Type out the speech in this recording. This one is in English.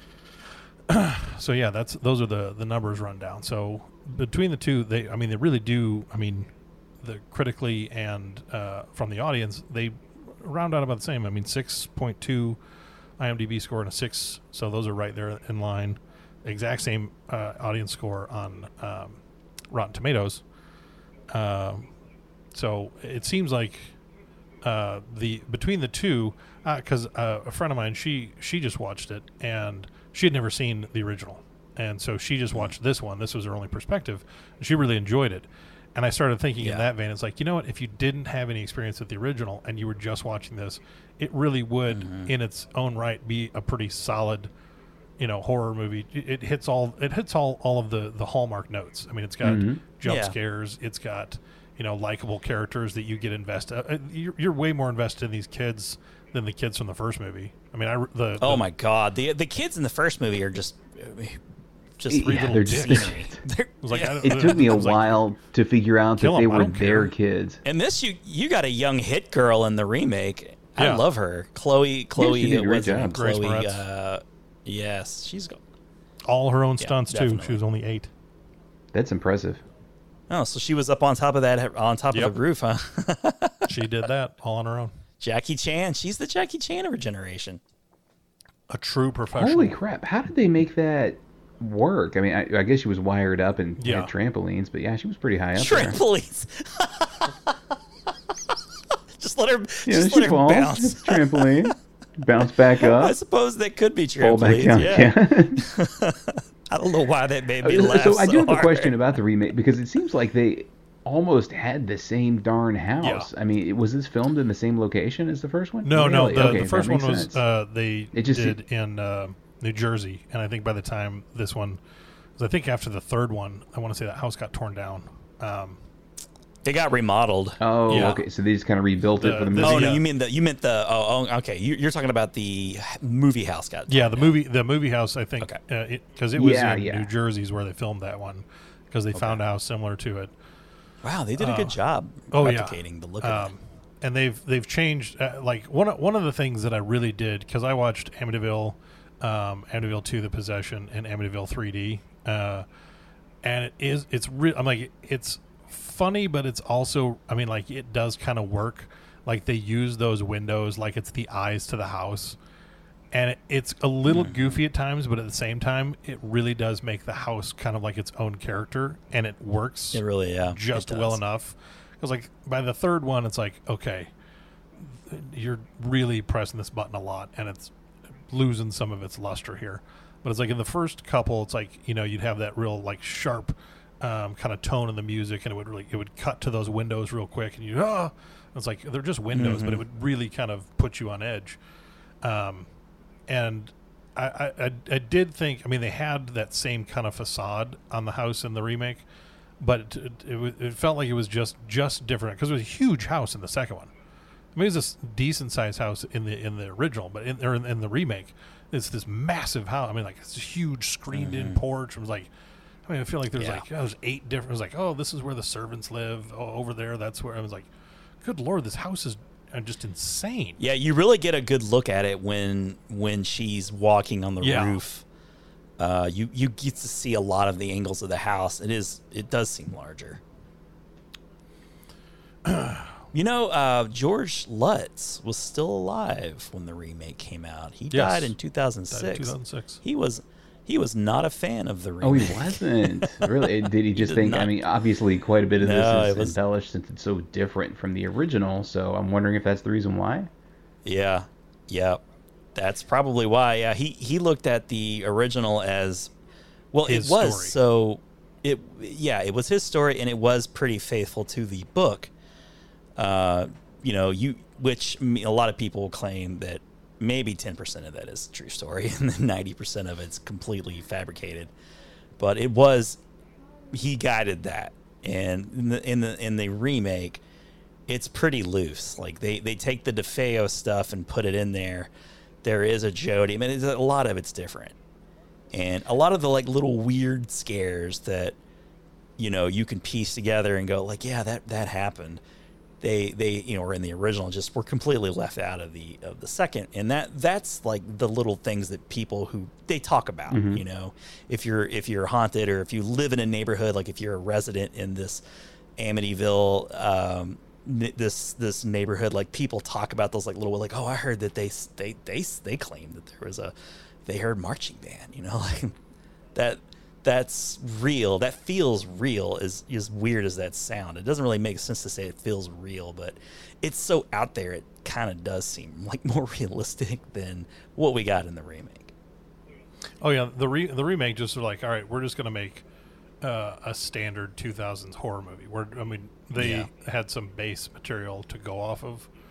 so yeah, that's those are the the numbers run down. So between the two, they I mean they really do. I mean, the critically and uh, from the audience, they round out about the same. I mean, six point two IMDb score and a six, so those are right there in line. Exact same uh, audience score on um, Rotten Tomatoes. Um, so it seems like uh, the between the two, because uh, a friend of mine she she just watched it and she had never seen the original, and so she just watched this one. This was her only perspective. And she really enjoyed it, and I started thinking in that vein. It's like you know what? If you didn't have any experience with the original and you were just watching this, it really would, mm-hmm. in its own right, be a pretty solid. You know, horror movie. It it hits all. It hits all all of the the hallmark notes. I mean, it's got mm-hmm. jump Yeah. scares. It's got you know likable characters that you get invested. Uh, uh, you're, you're way more invested in these kids than the kids from the first movie. I mean, I re- the Oh my god, the the kids in the first movie are just just Yeah, little they're just. scenery. They're- It was like, I- It took me a was like, while to figure out that they I were their care. kids. and this you you got a young hit girl in the remake. I love her, Chloe. Chloe, she did a uh, great what's her name? job. Grace Chloe. Moretz. Uh, yes, she's go. all her own Yeah, stunts too. definitely. She was only eight. That's impressive. Oh, so she was up on top of that, on top Yep. of the roof, huh? She did that all on her own. Jackie Chan. She's the Jackie Chan of her generation. A true professional. Holy crap! How did they make that work? I mean, I, I guess she was wired up and Yeah. had trampolines, but yeah, she was pretty high up there. Trampolines. just let her. Yeah, just she let her falls. bounce. Trampoline. Bounce back up. I suppose that could be Fall back trampolines. down Yeah. again. I don't know why that made me uh, laugh. so I do have a question about the remake because it seems like they almost had the same darn house. I mean, it- was this filmed in the same location as the first one? No, no. The, Okay, the first one was uh, they It just- did in uh, New Jersey, and I think by the time this one, 'cause I think after the third one, I want to say that house got torn down. Um, They got remodeled. Oh, yeah. okay. So they just kind of rebuilt it for the the- movie. Oh no, Yeah. you mean the you meant the oh, oh okay. You, you're talking about the movie house got yeah, the movie, the movie house, I think, Okay. because it, was Yeah, in yeah. New Jersey's where they filmed that one, because they found a house similar to it. Wow they did a good job oh, yeah. the look of it. um, and they've they've changed uh, like one of- one of the things that I really did because I watched Amityville, um, Amityville Two: The Possession, and Amityville 3D, uh, and it is it's real. I'm like it's funny, but it's also I mean like it does kind of work. Like they use those windows like it's the eyes to the house. And it's a little goofy at times, but at the same time, it really does make the house kind of like its own character, and it works It really yeah just well enough. Because like by the third one, it's like okay, you're really pressing this button a lot, and it's losing some of its luster here. But it's like in the first couple, it's like you know you'd have that real like sharp um, kind of tone in the music, and it would really it would cut to those windows real quick, and you ah, it's like they're just windows, but it would really kind of put you on edge. Um, and I, I, I, did think, I mean, they had that same kind of facade on the house in the remake, but it, it, it felt like it was just just different because it was a huge house in the second one. I mean, it was a decent sized house in the in the original, but in, or in, in the remake, it's this massive house. I mean, like it's a huge screened in mm-hmm. porch. It was like, I mean, I feel like there's Yeah. like oh, there's eight different. It was like, oh, this is where the servants live. Oh, over there, that's where. I was like, good lord, this house is uh, just insane. Yeah, you really get a good look at it when when she's walking on the Yeah. roof. Uh, you you get to see a lot of the angles of the house. It is it does seem larger. you know, uh, George Lutz was still alive when the remake came out. He Yes. died in two thousand six. Two thousand six. He was he was not a fan of the remake. Oh, he wasn't really. Did he just did think? I mean, obviously, quite a bit of No, this is was- embellished since it's so different from the original. So I'm wondering if that's the reason why. Yeah, yeah, that's probably why. Yeah, he he looked at the original as well. His it was story. so. It yeah, it was his story, and it was pretty faithful to the book. Uh, you know, you which a lot of people claim that maybe ten percent of that is true story, and then ninety percent of it's completely fabricated. But it was he guided that, and in the in the in the remake, it's pretty loose. Like they they take the DeFeo stuff and put it in there. There is a Jody. I mean, a lot of it's different, and a lot of the like little weird scares that you know you can piece together and go like, yeah, that that happened. They they you know were in the original, just were completely left out of the of the second, and that that's like the little things that people who they talk about. You know, if you're if you're haunted or if you live in a neighborhood, like if you're a resident in this Amityville um, this this neighborhood like people talk about those like little like oh I heard that they they they they claimed that there was a they heard marching band you know like that that's real that feels real as as weird as that sound it doesn't really make sense to say it feels real but it's so out there it kind of does seem like more realistic than what we got in the remake Oh yeah, the re- the remake just like, all right, we're just gonna make uh, a standard 2000s horror movie. Where I mean, they Yeah. had some base material to go off of.